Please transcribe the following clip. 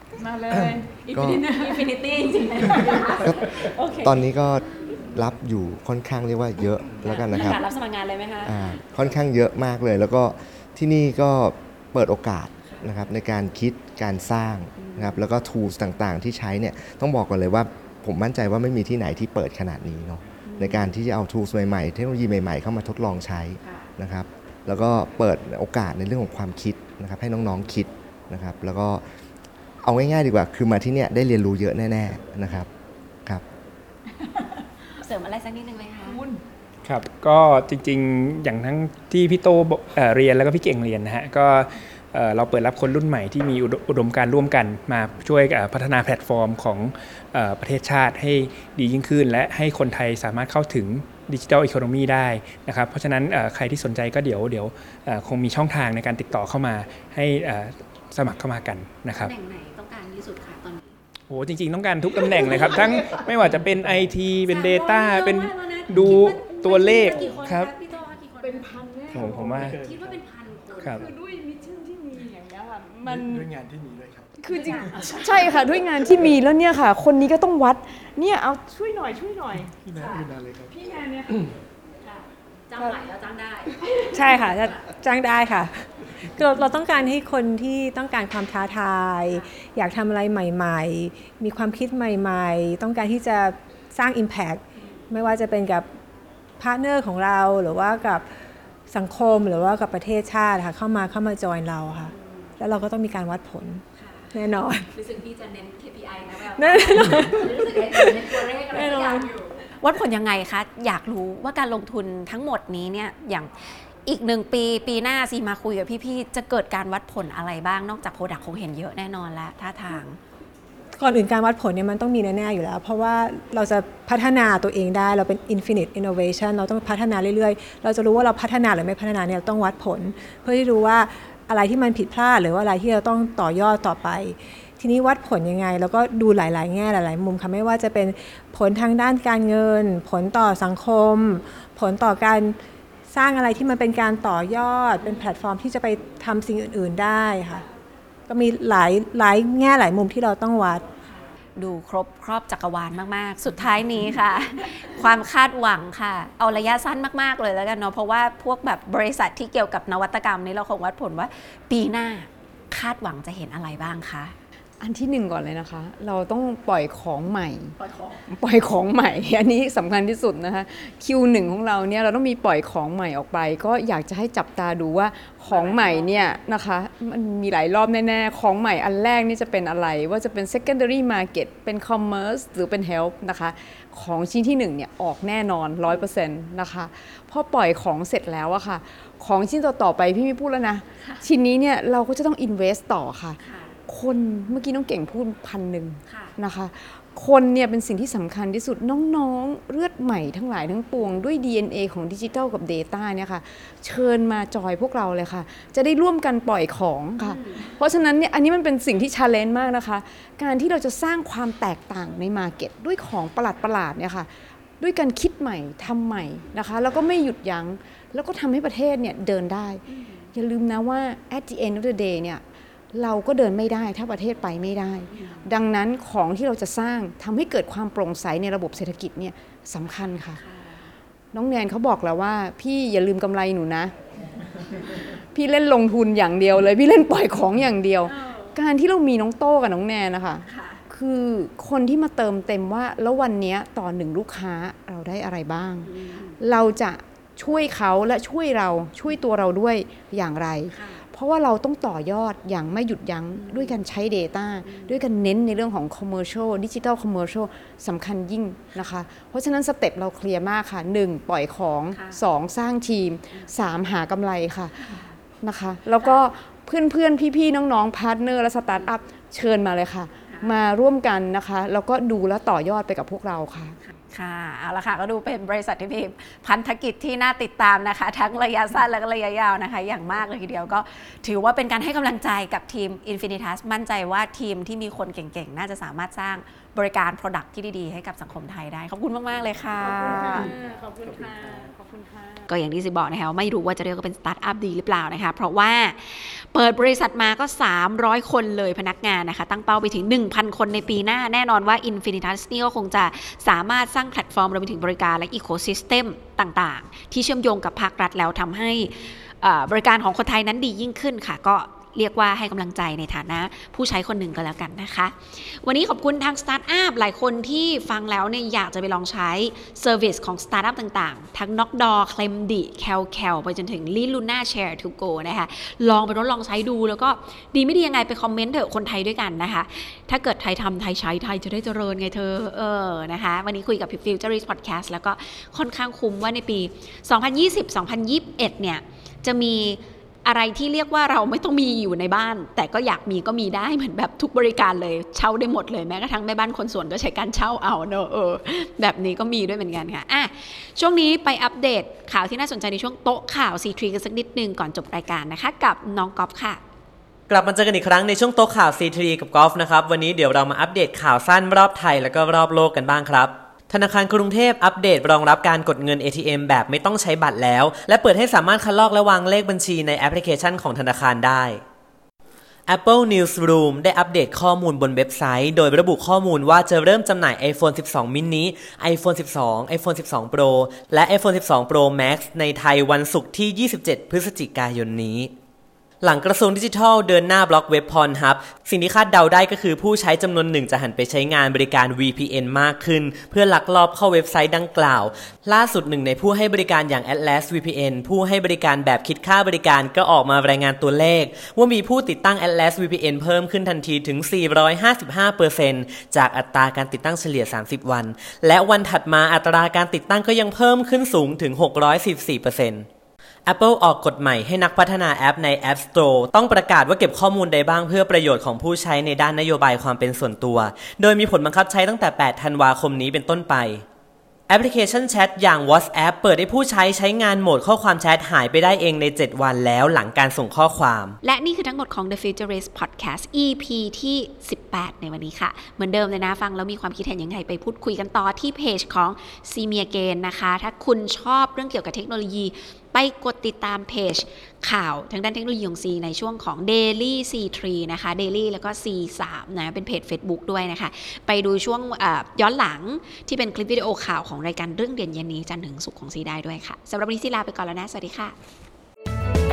มาเลยก็อินฟินิตี้จริงๆเลยตอนนี้ก็รับอยู่ค่อนข้างเรียกว่าเยอะแล้วกันนะครับการรับสมัครงานเลยไหมคะอ่าค่อนข้างเยอะมากเลย แล้วก็ที่นี่ก็เปิดโอกาส นะครับในการคิดการสร้างนะครับแล้วก็ tools ต่างๆ ที่ใช้เนี่ยต้องบอกก่อนเลยว่าผมมั่นใจว่าไม่มีที่ไหนที่เปิดขนาดนี้เนาะในการที่จะเอา tools ใหม่ๆ เทคโนโลยีใหม่ๆ เข้ามาทดลองใช้นะครับแล้วก็เปิดโอกาสในเรื่องของความคิดนะครับให้น้องๆคิดนะครับแล้วก็เอาง่ายๆดีกว่าคือมาที่เนี่ยได้เรียนรู้เยอะแน่ๆนะครับครับเสริมอะไรสักนิดนึงไหมคะครับก็จริงๆอย่างทั้งที่พี่โตบอกเอ่อเรียนแล้วก็พี่เก่งเรียนนะฮะก็ เอ่อเราเปิดรับคนรุ่นใหม่ที่มีอุดอุดมการณ์ร่วมกันมาช่วยเอ่อพัฒนาแพลตฟอร์มของเออประเทศชาติให้ดียิ่งขึ้น และให้คนไทยสามารถเข้าถึงดิจิทัลอีโคโนมีได้นะครับเพราะฉะนั้นเอ่อใครที่สนใจก็เดี๋ยวเดี๋ยวเอ่อคงมีช่องทางในการติดต่อเข้ามาให้เอ่อสมัครเข้ามากันนะครับตำแหน่งไหนต้องการที่สุดคะตอนนี้โอ้จริง ๆ ต้องการทุกตำแหน่งเลยครับ ทั้งไม่ว่าจะเป็น IT เป็น Data เป็นดูตัวเลขครับพี่โตคะกี่คนเป็นพันแน่ผมผมว่าคิดว่าเป็นพันคนครับคือ มันด้วยงานที่มีด้วยครับ คือจริงใช่ค่ะด้วยงานที่มีแล้วเนี่ยค่ะ คนนี้ก็ต้องวัดเนี่ยเอาช่วยหน่อยช่วยหน่อยพี่นาพี่นาเลยครับพี่แนนเนี่ยจ้างไหวแล้วจ้างได้ ใช่ค่ะจะจ้างได้ค่ะเราเราต้องการให้คนที่ต้องการความท้าทาย อยากทำอะไรใหม่ ๆ มีความคิดใหม่ ๆ ต้องการที่จะสร้าง Impact ไม่ว่าจะเป็นกับพาร์ทเนอร์ของเราหรือว่ากับสังคมหรือว่ากับประเทศชาติค่ะเข้ามาเข้ามาจอยเราค่ะ แล้วเราก็ต้องมีการวัดผลแน่นอนรู้สึกพี่จะเน้น KPI นะแบบแน่นอนรู้สึกเน้นตัวเลขอะไรสักอย่างอยู่วัดผลยังไงคะ อยากรู้ว่าการลงทุนทั้งหมดนี้เนี่ยอย่างอีกหนึ่งปีปีหน้าซีมาคุยกับพี่ๆจะเกิดการวัดผลอะไรบ้างนอกจากโปรดักคงเห็นเยอะแน่นอนแล้วท่าทางก่อนอื่นการวัดผลเนี่ยมันต้องมีแน่ ๆ อยู่แล้ว เพราะว่าเราจะพัฒนาตัวเองได้เราเป็น infinite innovation เราต้องพัฒนาเรื่อย ๆ เราจะรู้ว่าเราพัฒนาหรือไม่พัฒนาเนี่ยเราต้องวัดผล เพื่อที่รู้ว่า อะไรที่มันผิดพลาดหรือว่าอะไรที่เราต้องต่อยอดต่อไป ทีนี้วัดผลยังไง แล้วก็ดูหลาย ๆ แง่หลาย ๆ มุมค่ะไม่ว่าจะเป็นผลทางด้านการเงิน ผลต่อสังคม ผลต่อการสร้างอะไรที่มันเป็นการต่อยอด เป็นแพลตฟอร์มที่จะไปทำสิ่งอื่น ๆ ได้ค่ะ ก็มีหลายหลายแง่หลายมุมที่เราต้องวัด ดูครบครอบจักรวาลมาก ๆ สุดท้ายนี้ค่ะ ความคาดหวังค่ะ เอาระยะสั้นมาก ๆ เลยแล้วกันเนาะเพราะว่าพวกแบบบริษัทที่เกี่ยวกับนวัตกรรมนี้เราคงวัดผลว่า ปีหน้าคาดหวังจะเห็นอะไรบ้างคะ อันที่หนึ่งก่อนเลยนะคะ เราต้องปล่อยของใหม่ ปล่อยของใหม่ อันนี้สำคัญที่สุดนะคะคิวหนึ่งของเราเนี่ยเราต้องมีปล่อยของใหม่ออกไป ก็อยากจะให้จับตาดูว่าของใหม่เนี่ยนะคะมันมีหลายรอบแน่ๆ ของใหม่อันแรกนี่จะเป็นอะไร ว่าจะเป็น secondary market เป็น commerce หรือเป็น health นะคะ ของชิ้นที่หนึ่งเนี่ยออกแน่นอน 100%นะคะพอปล่อยของเสร็จแล้วอะค่ะ ของชิ้นต่อๆไปพี่ไม่พูดแล้วนะ ชิ้นนี้เนี่ยเราก็จะต้อง invest ต่อค่ะ คนเมื่อกี้น้องเก่งพูดพันหนึ่งนะคะ คนเนี่ยเป็นสิ่งที่สำคัญที่สุดน้องๆเลือดใหม่ทั้งหลายทั้งปวงด้วย DNA ของดิจิทัลกับ Data เนี่ยค่ะ เชิญมาจอยพวกเราเลยค่ะ จะได้ร่วมกันปล่อยของค่ะ เพราะฉะนั้นเนี่ยอันนี้มันเป็นสิ่งที่ชาเลนจ์มากนะคะ การที่เราจะสร้างความแตกต่างในมาเก็ตด้วยของประหลาดๆเนี่ยค่ะด้วยการคิดใหม่ทำใหม่นะคะ แล้วก็ไม่หยุดยัง้งแล้วก็ทำให้ประเทศเนี่ยเดินได้ อย่าลืมนะว่า at the end of the day เนี่ย เราก็เดินไม่ได้ถ้าประเทศไปไม่ได้ ดังนั้นของที่เราจะสร้างทำให้เกิดความโปร่งใสในระบบเศรษฐกิจเนี่ยสำคัญค่ะ น้องแนนเขาบอกแล้วว่า พี่อย่าลืมกำไรหนูนะ พี่เล่นลงทุนอย่างเดียวเลย พี่เล่นปล่อยของอย่างเดียว การที่เรามีน้องโต้กับน้องแนนนะคะคือคนที่มาเติมเต็มว่าแล้ววันเนี้ยต่อหนึ่งลูกค้าเราได้อะไรบ้าง เราจะช่วยเขาและช่วยเราช่วยตัวเราด้วยอย่างไร เพราะว่าเราต้องต่อยอดอย่างไม่หยุดยั้งด้วยการใช้ Data ด้วยการเน้นในเรื่องของ Commercial Digital Commercial สำคัญยิ่งนะคะ เพราะฉะนั้นสเต็ปเราเคลียร์มากค่ะ 1. ปล่อยของ 2. สร้างทีม 3. หากำไรค่ะนะคะ แล้วก็เพื่อนๆพี่ๆ น้องๆพาร์ทเนอร์และสตาร์ทอัพเชิญมาเลยค่ะ มาร่วมกันนะคะ แล้วก็ดูและต่อยอดไปกับพวกเราค่ะ ค่ะ เอาละค่ะ ก็ดูเป็นบริษัทที่มีพันธกิจที่น่าติดตามนะคะ ทั้งระยะสั้นและก็ระยะยาวนะคะ อย่างมากเลยทีเดียวก็ถือว่าเป็นการให้กำลังใจกับทีม Infinitas มั่นใจว่าทีมที่มีคนเก่งๆ น่าจะสามารถสร้าง บริการ Product ที่ดีๆ ให้กับสังคมไทยได้ ขอบคุณมาก ๆ เลยค่ะ ขอบคุณค่ะ ขอบคุณค่ะ ก็อย่างที่สิบอกนะคะว่าไม่รู้ว่าจะเรียกว่าเป็นสตาร์ทอัพดีหรือเปล่านะคะ เพราะว่าเปิดบริษัทมาก็ 300 คนเลยพนักงานนะคะ ตั้งเป้าไปถึง 1,000 คนในปีหน้า แน่นอนว่า Infinitas นี่ก็คงจะสามารถสร้างแพลตฟอร์มรวมไปถึงบริการและอีโคซิสเต็มต่าง ๆ ที่เชื่อมโยงกับภาครัฐแล้วทำให้เอ่อบริการของคนไทยนั้นดียิ่งขึ้นค่ะ ก็ เรียกว่าให้กำลังใจในฐานะผู้ใช้คนหนึ่งก็แล้วกันนะคะ วันนี้ขอบคุณทางสตาร์ทอัพหลายคนที่ฟังแล้วเนี่ยอยากจะไปลองใช้เซอร์วิสของสตาร์ทอัพต่างๆ ทั้ง n o c d o o r เคลมดิแคลแคลไปจนถึงลิลูน่าแชร์ทูโกนะคะลองไปทดลองใช้ดูแล้วก็ดีไม่ดียังไงไปคอมเมนต์เถอะคนไทยด้วยกันนะคะ ถ้าเกิดไทยทำไทยใช้ไทยจะได้เจริญไงเธอเออนะคะ วันนี้คุยกับ Futurist Podcast แล้วก็ค่อนข้างคุ้มว่าในปี 2020-2021 เนี่ยจะมี อะไรที่เรียกว่าเราไม่ต้องมีอยู่ในบ้าน แต่ก็อยากมีก็มีได้เหมือนแบบทุกบริการเลยเช่าได้หมดเลยแม้กระทั่งแม่บ้านคนสวนก็ใช้การเช่าเอาเนอะเออแบบนี้ก็มีด้วยเหมือนกันค่ะอะ ช่วงนี้ไปอัปเดตข่าวที่น่าสนใจในช่วงโต๊ะข่าว C3 กันสักนิดนึงก่อนจบรายการนะคะ กับน้องก๊อฟค่ะกลับมาเจอกันอีกครั้งในช่วงโต๊ะข่าว C3 กับกอล์ฟนะครับ วันนี้เดี๋ยวเรามาอัปเดตข่าวสั้นรอบไทย แล้วก็รอบโลกกันบ้างครับ ธนาคารกรุงเทพอัปเดตรองรับการกดเงิน ATM แบบไม่ต้องใช้บัตรแล้ว และเปิดให้สามารถคัดลอกและวางเลขบัญชีในแอปพลิเคชันของธนาคารได้ Apple Newsroom ได้อัปเดตข้อมูลบนเว็บไซต์ โดยระบุข้อมูลว่าจะเริ่มจำหน่าย iPhone 12 mini iPhone 12 iPhone 12 Pro และ iPhone 12 Pro Max ในไทยวันศุกร์ที่ 27 พฤศจิกายนนี้ หลังกระทรวงดิจิทัลเดินหน้าบล็อกเว็บพรฮับสิ่งที่คาดเดาได้ก็คือผู้ใช้จำนวนหนึ่งจะหันไปใช้งานบริการ VPN มากขึ้น เพื่อลักลอบเข้าเว็บไซต์ดังกล่าว ล่าสุดหนึ่งในผู้ให้บริการอย่าง Atlas VPN ผู้ให้บริการแบบคิดค่าบริการก็ออกมารายงานตัวเลข ว่ามีผู้ติดตั้ง Atlas VPN เพิ่มขึ้นทันทีถึง 455%จากอัตราการติดตั้งเฉลี่ย 30 วัน และวันถัดมาอัตราการติดตั้งก็ยังเพิ่มขึ้นสูงถึง 644% Apple ออกกฎใหม่ให้นักพัฒนาแอปใน App Store ต้องประกาศว่าเก็บข้อมูลใดบ้างเพื่อประโยชน์ของผู้ใช้ในด้านนโยบายความเป็นส่วนตัว โดยมีผลบังคับใช้ตั้งแต่ 8 ธันวาคมนี้เป็นต้นไปแอปพลิเคชันแชทอย่าง WhatsApp เปิดให้ผู้ใช้ใช้งานโหมดข้อความแชทหายไปได้เองใน 7 วันแล้วหลังการส่งข้อความ และนี่คือทั้งหมดของ The Futurist Podcast EP ที่ 18 ในวันนี้ค่ะ เหมือนเดิมเลยนะฟังแล้วมีความคิดเห็นยังไงไปพูดคุยกันต่อที่เพจของ c m e a g a n นะคะ ถ้าคุณชอบเรื่องเกี่ยวกับเทคโนโลยี ไปกดติดตามเพจข่าวทางด้านเทคโนโลยีของ C ในช่วงของ Daily C3 นะคะ Daily แล้วก็ C3 นะเป็นเพจ Facebook ด้วยนะคะ ไปดูช่วงย้อนหลังที่เป็นคลิปวิดีโอข่าวของรายการเรื่องเด่นเย็นนี้จันถึงสุขของ C ได้ด้วยค่ะสำหรับวันนี้ซีลาไปก่อนแล้วนะ สวัสดีค่ะ